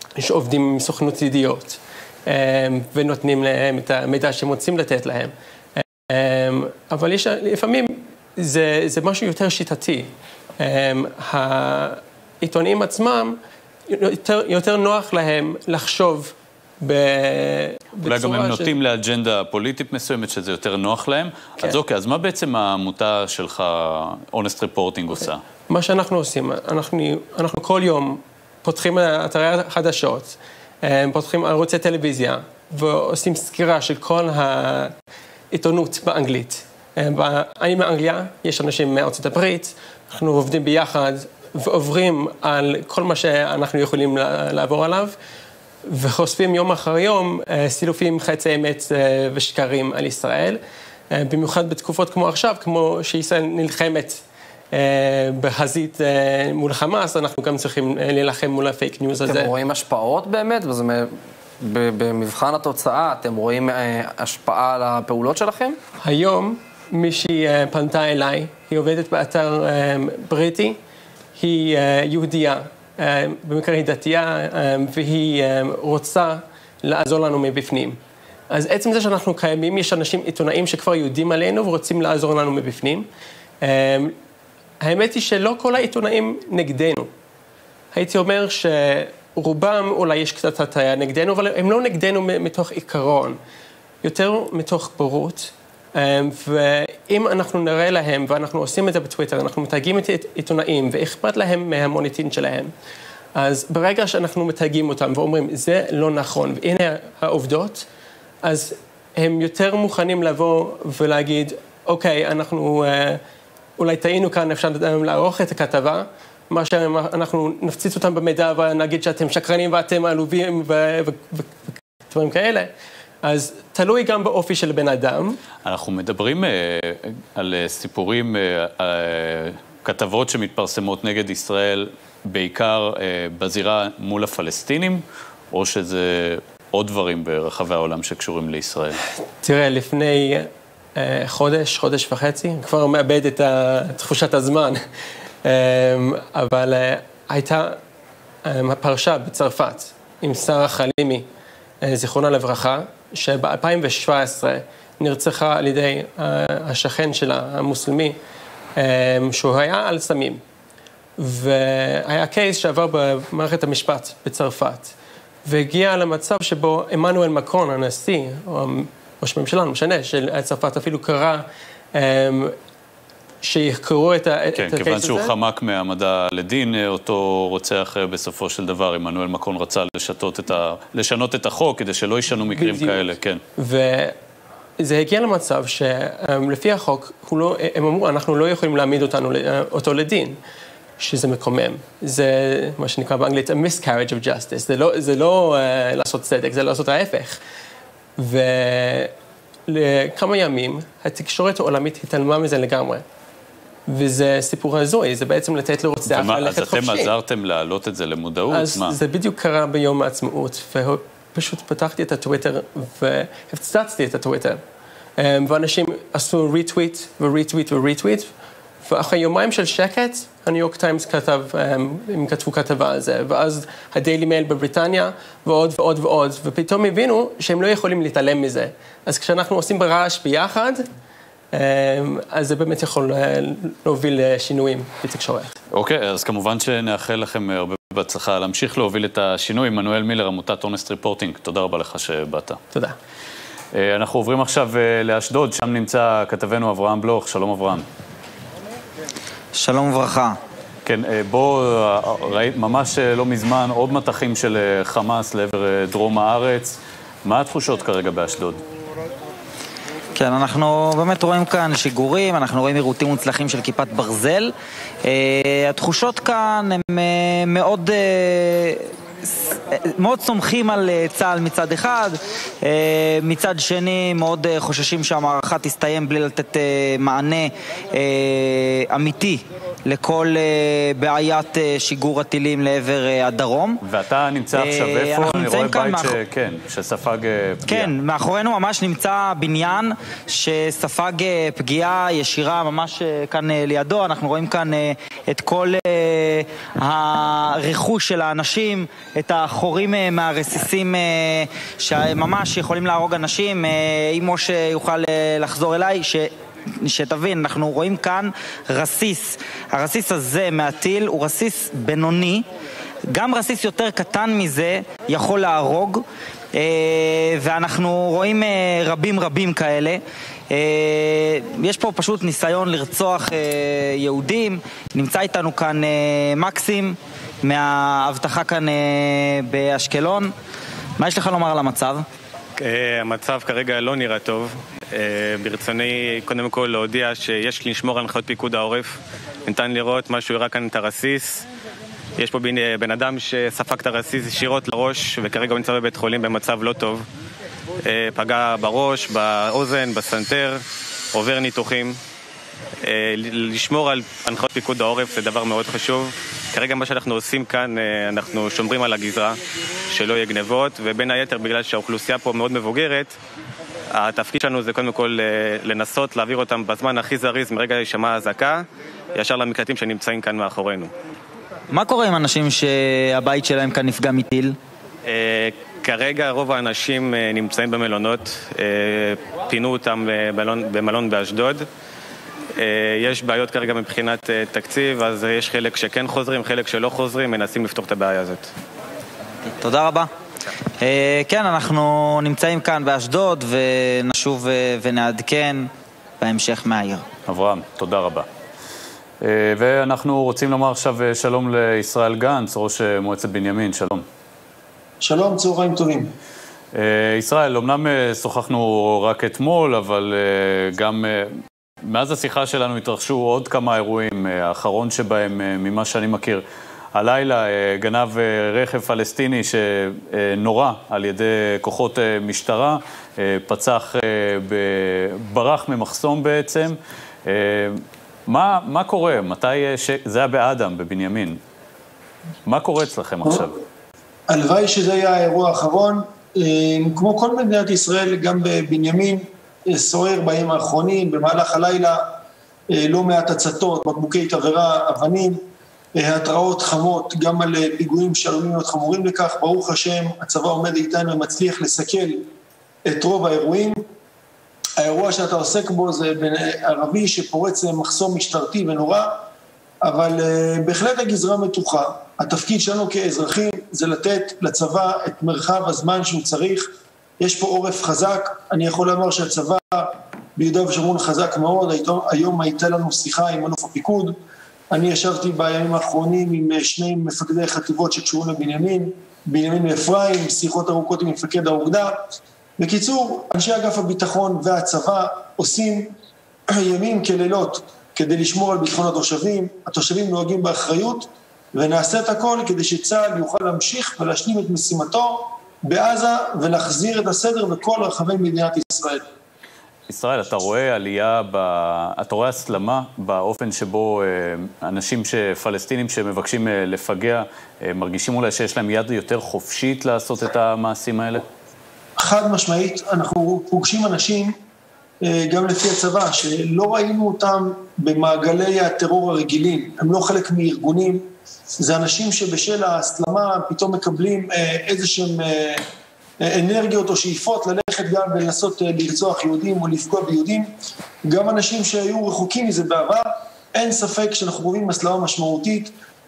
שעובדים עם סוכנות ידיעות, אה, ונותנים להם את המידע שהם רוצים לתת להם. אבל יש, לפעמים זה, זה משהו יותר שיטתי. העיתונים עצמם, יותר, יותר נוח להם לחשוב ב... אולי גם הם ש... נוטים לאג'נדה פוליטית מסוימת, שזה יותר נוח להם. כן. אז אוקיי, אז מה בעצם העמותה שלך, אונסט ריפורטינג, אוקיי. עושה? מה שאנחנו עושים, אנחנו, אנחנו כל יום פותחים אתרי חדשות, אה, פותחים ערוצי טלוויזיה, ועושים סקירה של כל העיתונות באנגלית. אה, אני מאנגליה, יש אנשים מארצות הברית, אנחנו עובדים ביחד ועוברים על כל מה שאנחנו יכולים לעבור עליו. וחושפים יום אחר יום אה, סילופים חצי אמת אה, ושקרים על ישראל, אה, במיוחד בתקופות כמו עכשיו, כמו שישראל נלחמת בחזית מול חמאס, אנחנו גם צריכים להילחם מול הפייק ניוז הזה. אתם רואים השפעות באמת? במבחן התוצאה, אתם רואים השפעה על הפעולות שלכם? היום מישהי פנתה אליי, היא עובדת באתר בריטי, היא יהודייה. אה, במקרה היא דתייה, אה, והיא אה, רוצה לעזור לנו מבפנים. אז עצם זה שאנחנו קיימים, יש אנשים, עיתונאים שכבר יודעים עלינו ורוצים לעזור לנו מבפנים. האמת היא שלא כל העיתונאים נגדנו. הייתי אומר שרובם אולי יש קצת הטעיה נגדנו, אבל הם לא נגדנו מתוך עיקרון, יותר מתוך בורות. אמ, ואם אנחנו נראה להם, ואנחנו עושים את זה בטוויטר, אנחנו מתייגים את עיתונאים, ואכפת להם מהמוניטין שלהם, אז ברגע שאנחנו מתייגים אותם ואומרים, זה לא נכון, והנה העובדות, אז הם יותר מוכנים לבוא ולהגיד, אוקיי, אנחנו אה, אולי טעינו כאן, אפשר לערוך את הכתבה, מה שאנחנו נפציץ אותם במידע ונגיד שאתם שקרנים ואתם עלובים ודברים כאלה. אז תלוי גם באופי של בן אדם. אנחנו מדברים uh, על uh, סיפורים, uh, uh, כתבות שמתפרסמות נגד ישראל, בעיקר uh, בזירה מול הפלסטינים, או שזה עוד דברים ברחבי העולם שקשורים לישראל? תראה, לפני uh, חודש, חודש וחצי, כבר מאבד את תחושת הזמן, um, אבל uh, הייתה um, הפרשה בצרפת עם שרה חלימי, זיכרונה לברכה, שב-2017 נרצחה על ידי השכן שלה, המוסלמי, שהוא היה על סמים. והיה קייס שעבר במערכת המשפט בצרפת, והגיע למצב שבו עמנואל מקרון, הנשיא, או ראש הממשלה, לא משנה, של צרפת אפילו קרא שיחקרו את, כן, את הקייס הזה. כן, כיוון שהוא חמק מהעמדה לדין, אותו רוצח בסופו של דבר, עמנואל מקרון רצה לשתות את ה... לשנות את החוק כדי שלא יישנו מקרים בדיוק. כאלה, כן. וזה הגיע למצב שלפי החוק, לא, הם אמרו, אנחנו לא יכולים להעמיד אותנו, אותו לדין. שזה מקומם. זה מה שנקרא באנגלית a miscarriage of justice. זה לא, זה לא uh, לעשות צדק, זה לעשות ההפך. ולכמה ימים התקשורת העולמית התעלמה מזה לגמרי. וזה סיפור הזוי, זה בעצם לתת לרוצח ללכת חופשי. אז אתם עזרתם להעלות את זה למודעות? אז מה? זה בדיוק קרה ביום העצמאות, ופשוט פתחתי את הטוויטר והפצצתי את הטוויטר. ואנשים עשו ריטוויט וריטוויט וריטוויט, ואחרי יומיים של שקט, הניו יורק טיימס כתב, הם כתבו כתבה על זה, ואז הדיילי מייל בבריטניה, ועוד ועוד ועוד, ופתאום הבינו שהם לא יכולים להתעלם מזה. אז כשאנחנו עושים ברעש ביחד, אז זה באמת יכול להוביל לשינויים בתקשורת. אוקיי, אז כמובן שנאחל לכם הרבה בהצלחה להמשיך להוביל את השינוי. מנואל מילר, עמותת אונסט ריפורטינג, תודה רבה לך שבאת. תודה. אנחנו עוברים עכשיו לאשדוד, שם נמצא כתבנו אברהם בלוך. שלום אברהם. שלום וברכה. כן, בוא, ראית ממש לא מזמן עוד מטחים של חמאס לעבר דרום הארץ. מה התחושות כרגע באשדוד? כן, אנחנו באמת רואים כאן שיגורים, אנחנו רואים עירותים מוצלחים של כיפת ברזל. התחושות כאן הן מאוד... מאוד סומכים על צה"ל מצד אחד, מצד שני מאוד חוששים שהמערכה תסתיים בלי לתת מענה אמיתי לכל בעיית שיגור הטילים לעבר הדרום. ואתה נמצא עכשיו איפה? אני רואה בית מאח... שכן, שספג פגיעה. כן, מאחורינו ממש נמצא בניין שספג פגיעה ישירה ממש כאן לידו. אנחנו רואים כאן את כל הרכוש של האנשים, את החורים מהרסיסים שממש יכולים להרוג אנשים. אם משה יוכל לחזור אליי, ש... שתבין, אנחנו רואים כאן רסיס. הרסיס הזה מהטיל הוא רסיס בינוני. גם רסיס יותר קטן מזה יכול להרוג, ואנחנו רואים רבים רבים כאלה. יש פה פשוט ניסיון לרצוח יהודים. נמצא איתנו כאן מקסים מהאבטחה כאן באשקלון. מה יש לך לומר על המצב? המצב כרגע לא נראה טוב. ברצוני קודם כל להודיע שיש לשמור על הנחיות פיקוד העורף. ניתן לראות מה שהוא הראה כאן את הרסיס. יש פה בן אדם שספג את הרסיס ישירות לראש, וכרגע הוא נמצא בבית חולים במצב לא טוב. פגע בראש, באוזן, בסנטר, עובר ניתוחים. לשמור על הנחיות פיקוד העורף זה דבר מאוד חשוב. כרגע מה שאנחנו עושים כאן, אנחנו שומרים על הגזרה, שלא יהיה גנבות, ובין היתר בגלל שהאוכלוסייה פה מאוד מבוגרת, התפקיד שלנו זה קודם כל לנסות להעביר אותם בזמן הכי זריז מרגע הישמע האזעקה, ישר למקלטים שנמצאים כאן מאחורינו. מה קורה עם אנשים שהבית שלהם כאן נפגע מטיל? כרגע רוב האנשים נמצאים במלונות, פינו אותם במלון באשדוד. יש בעיות כרגע מבחינת תקציב, אז יש חלק שכן חוזרים, חלק שלא חוזרים, מנסים לפתור את הבעיה הזאת. תודה רבה. כן, אנחנו נמצאים כאן באשדוד ונשוב ונעדכן בהמשך מהעיר. אברהם, תודה רבה. ואנחנו רוצים לומר עכשיו שלום לישראל גנץ, ראש מועצת בנימין, שלום. שלום, צהריים טובים. ישראל, אמנם שוחחנו רק אתמול, אבל גם מאז השיחה שלנו התרחשו עוד כמה אירועים, האחרון שבהם, ממה שאני מכיר, הלילה גנב רכב פלסטיני שנורה על ידי כוחות משטרה, פצח, ברח ממחסום בעצם. מה, מה קורה? מתי, ש... זה היה באדם, בבנימין. מה קורה אצלכם עכשיו? הלוואי שזה היה האירוע האחרון. כמו כל מדינת ישראל, גם בבנימין, סוער בימים האחרונים, במהלך הלילה, לא מעט הצתות, בקבוקי תבערה, אבנים, התראות חמות, גם על פיגועים שעלולים להיות חמורים לכך. ברוך השם, הצבא עומד איתנו ומצליח לסכל את רוב האירועים. האירוע שאתה עוסק בו זה בין ערבי שפורץ מחסום משטרתי ונורא, אבל אה, בהחלט הגזרה מתוחה. התפקיד שלנו כאזרחים זה לתת לצבא את מרחב הזמן שהוא צריך. יש פה עורף חזק, אני יכול לומר שהצבא ביהודה ושומרון חזק מאוד, היום הייתה לנו שיחה עם אלוף הפיקוד, אני ישבתי בימים האחרונים עם אה, שני מפקדי חטיבות שקשורים לבנימין, בנימין ואפרים, שיחות ארוכות עם מפקד האוגדה. בקיצור, אנשי אגף הביטחון והצבא עושים ימים כלילות כדי לשמור על ביטחון התושבים, התושבים נוהגים באחריות, ונעשה את הכל כדי שצה"ל יוכל להמשיך ולהשלים את משימתו בעזה ולהחזיר את הסדר בכל רחבי מדינת ישראל. ישראל, אתה רואה עלייה, ב... אתה רואה הסלמה באופן שבו אה, אנשים. פלסטינים שמבקשים אה, לפגע, אה, מרגישים אולי שיש להם יד יותר חופשית לעשות את המעשים האלה? חד משמעית, אנחנו פוגשים אנשים, גם לפי הצבא, שלא ראינו אותם במעגלי הטרור הרגילים, הם לא חלק מארגונים, זה אנשים שבשל ההסלמה פתאום מקבלים איזה שהם אנרגיות או שאיפות ללכת גם ולנסות אה, לרצוח יהודים או לפגוע ביהודים. גם אנשים שהיו רחוקים מזה בעבר, אין ספק שאנחנו רואים הסלמה משמעותית.